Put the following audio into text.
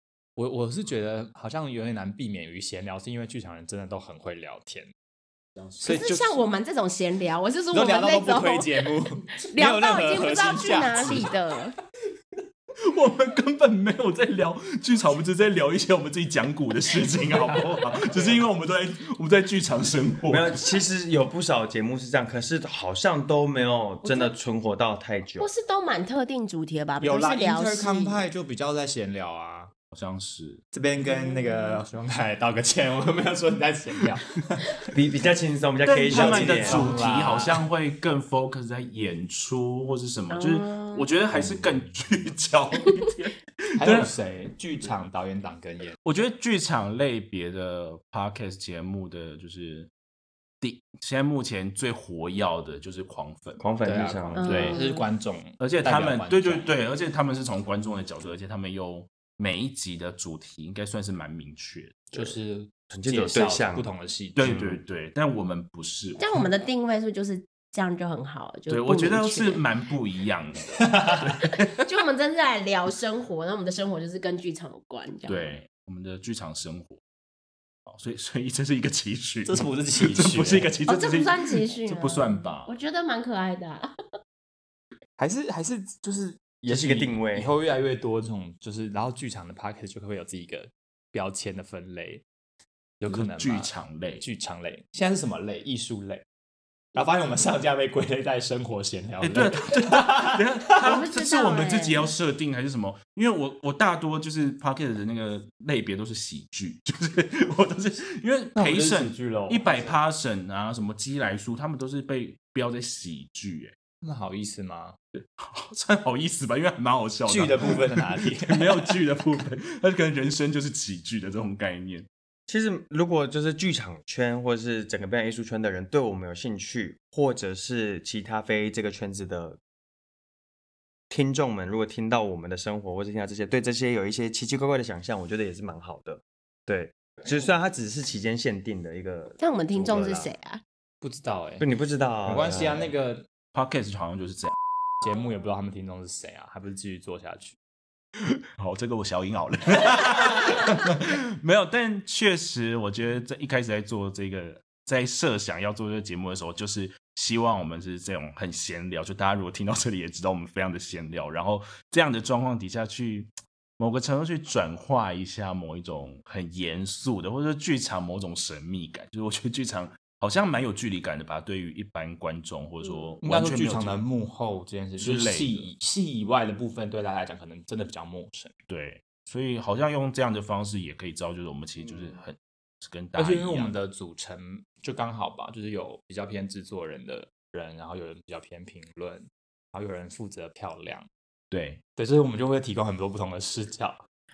我我是觉得好像有点难避免于闲聊，是因为剧场人真的都很会聊天，可所以就是像我们这种闲聊，我是说如我果们 聊到这都不种，推节目聊没有任到何已经不知道核心 去哪价值里的，我们根本没有在聊剧场，我们只是在聊一些我们自己讲古的事情，好不 好？只是因为我们都在我们在剧场生活没，有，其实有不少节目是这样，可是好像都没有真的存活到太久或。是都蛮特定主题的吧？比有如啦是聊，Intercom 戏，派就比较在闲聊啊。好像是这边跟那个熊凯道个歉，我没有说你在闲 聊。比比较轻松，比较但他 casual 们一的点。啊主题啊好像会更 focus 在演出或是什么，就是我觉得还是更嗯聚焦一点。 还啊有谁？剧场导演党跟演我觉得剧场类别的 podcast 节目的就是第现在目前最活跃的就是狂粉，狂粉对啊日常，嗯对是观众，而且他代表们观对众对对，而且他们是从观众的角度，而且他们有每一集的主题应该算是蛮明确的。嗯就是很清楚介有对绍象不同的戏剧。对对对，但我们不是，这样我们的定位数就是这样就很好，就对不我觉得明确是蛮不一 样的。就我们真是来聊生活，那我们的生活就是跟剧场有关，这样。，对我们的剧场生活，好，所以所以这是一个期许，欸这是不是期这许不是一个期，哦，只这是不算集训、啊，这不算吧我？觉得蛮可爱的啊、 还是还是就是也这是一个定位以后越来越多这种，就是然后剧场的 p a c k a g e 就会有自己一个标签的分类，有可能吧就是剧场类剧场类现在是什么类？艺术类。然后发现我们上架被归类在生活闲聊哎、类，对啊，对啊，等一下，我它不知这是我道们自己欸要设定还是什么？因为我我大多就是 Pocket 的那个类别都是喜剧， 就是我都是因为那我们陪就是审喜剧咯一百趴审啊，什么基来书，他们都是被标在喜剧、欸，那好意思吗？哎， 算好意思吧，因为还蛮好笑剧的部分在哪里？ 没有剧的部分，但是可能人生就是喜剧的这种概念。其实，如果就是剧场圈或者是整个表演艺术圈的人对我们有兴趣，或者是其他非这个圈子的听众们，如果听到我们的生活或者听到这些，对这些有一些奇奇怪怪的想象，我觉得也是蛮好的。对，其实虽然它只是期间限定的一个，但我们听众是谁？啊？不知道哎、不，你不知道、啊，没关系啊，对那个 Podcast 好像就是这样。节目也不知道他们听众是谁啊，还不是继续做下去？好，这个我小赢好了。 没有，但确实，我觉得在一开始在做这个，在设想要做这个节目的时候，就是希望我们是这种很闲聊，就大家如果听到这里也知道我们非常的闲聊，然后这样的状况底下去。某个程度去转化一下某一种很严肃的，或者说剧场某种神秘感，就是我觉得剧场好像蛮有距离感的吧，对于一般观众或者说嗯应该完说全没剧有场这的个幕后这件事，之就是类的戏以戏以外的部分，对大家来讲可能真的比较陌生。对，所以好像用这样的方式也可以知道，就是我们其实就是很、是跟大嗯而家且一因为我们样，的组成就刚好吧，就是有比较偏制作人的人，然后有人比较偏评论，然后有人负责漂亮，对，对，所以我们就会提供很多不同的 ，视角。